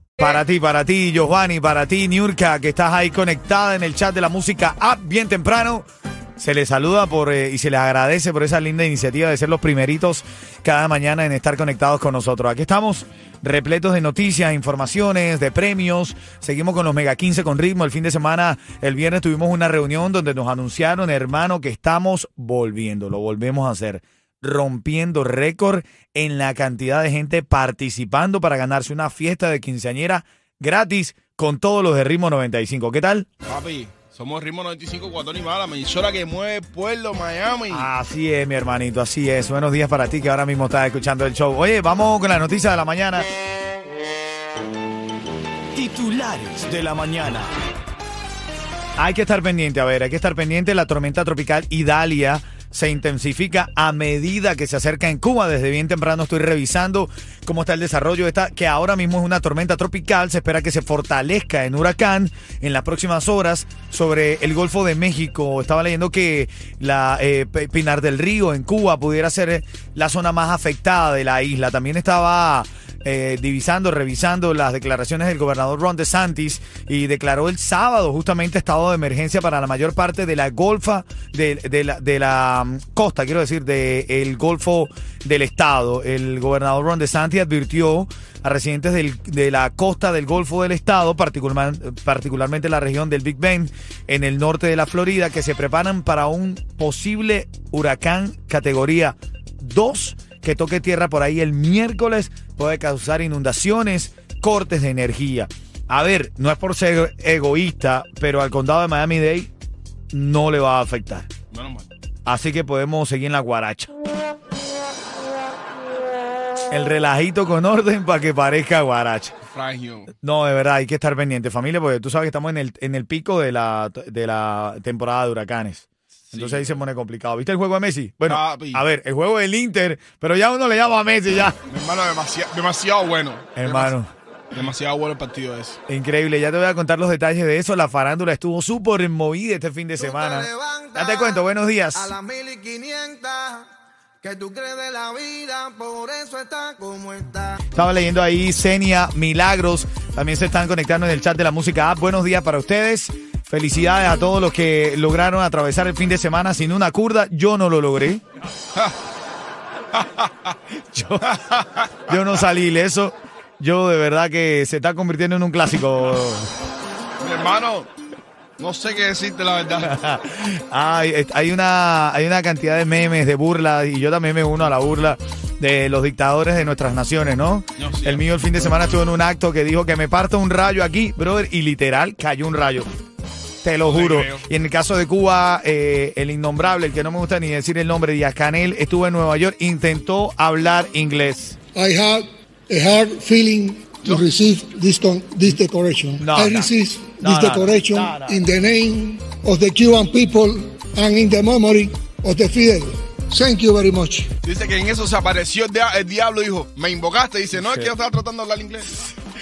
Para ti, para ti, Giovanni, para ti, Niurka, que estás ahí conectada en el chat de la música app bien temprano. Se les saluda por eh, y se les agradece por esa linda iniciativa de ser los primeritos cada mañana en estar conectados con nosotros. Aquí estamos repletos de noticias, informaciones, de premios. Seguimos con los Mega 15 con ritmo. El fin de semana, el viernes tuvimos una reunión donde nos anunciaron, hermano, que estamos volviendo. Lo volvemos a hacer rompiendo récord en la cantidad de gente participando para ganarse una fiesta de quinceañera gratis con todos los de Ritmo 95. ¿Qué tal? Papi, somos Ritmo 95 Cuatón y Mala, la emisora que mueve Pueblo, Miami. Así es, mi hermanito, así es. Buenos días para ti que ahora mismo estás escuchando el show. Oye, vamos con la noticia de la mañana. Titulares de la mañana. Hay que estar pendiente, a ver, hay que estar pendiente. La tormenta tropical Idalia se intensifica a medida que se acerca en Cuba. Desde bien temprano estoy revisando cómo está el desarrollo de esta, que ahora mismo es una tormenta tropical. Se espera que se fortalezca en huracán en las próximas horas sobre el Golfo de México. Estaba leyendo que la eh, Pinar del Río en Cuba pudiera ser la zona más afectada de la isla. También estaba eh, divisando, revisando las declaraciones del gobernador Ron DeSantis y declaró el sábado justamente estado de emergencia para la mayor parte de la golfa, de, de la, de la mm, costa, quiero decir, del Golfo del Estado. El gobernador Ron DeSantis advirtió a residentes del- de la costa del Golfo del Estado, particular- particularmente la región del Big Bend, en el norte de la Florida, que se preparan para un posible huracán categoría 2 que toque tierra por ahí el miércoles puede causar inundaciones, cortes de energía. A ver, no es por ser egoísta, pero al condado de Miami-Dade no le va a afectar. Así que podemos seguir en la guaracha. El relajito con orden para que parezca guaracha. No, de verdad, hay que estar pendiente, familia, porque tú sabes que estamos en el, en el pico de la, de la temporada de huracanes. Entonces ahí se pone complicado. ¿Viste el juego de Messi? Bueno, Papi. a ver, el juego del Inter, pero ya uno le llama a Messi ya. Mi hermano, demasiado, demasiado bueno. Hermano, Demasi- demasiado bueno el partido ese. increíble. Ya te voy a contar los detalles de eso. La farándula estuvo súper movida este fin de semana. Ya te cuento, buenos días. A las 1500 que tú crees de la vida, por eso está como está. Estaba leyendo ahí Senia Milagros. También se están conectando en el chat de la música app. Buenos días para ustedes. Felicidades a todos los que lograron atravesar el fin de semana sin una curda. Yo no lo logré. yo, yo no salí ileso. Yo de verdad que se está convirtiendo en un clásico. Mi hermano, no sé qué decirte la verdad. Hay una, hay una cantidad de memes, de burlas, y yo también me uno a la burla de los dictadores de nuestras naciones, ¿no? No, sí. El mío el fin de semana estuvo en un acto que dijo que me parta un rayo aquí, brother, y literal cayó un rayo. Te lo juro. Y en el caso de Cuba, eh, el innombrable, el que no me gusta ni decir el nombre, Díaz Canel, estuvo en Nueva York, intentó hablar inglés. I had a hard feeling to receive this con- this decoration. No, I no. receive No, this no, decoration no, no. in the name of the Cuban people and in the memory of the Fidel. Thank you very much. Dice que en eso se apareció el, dia- el diablo y dijo, me invocaste. Dice, no, es que yo estaba tratando de hablar inglés.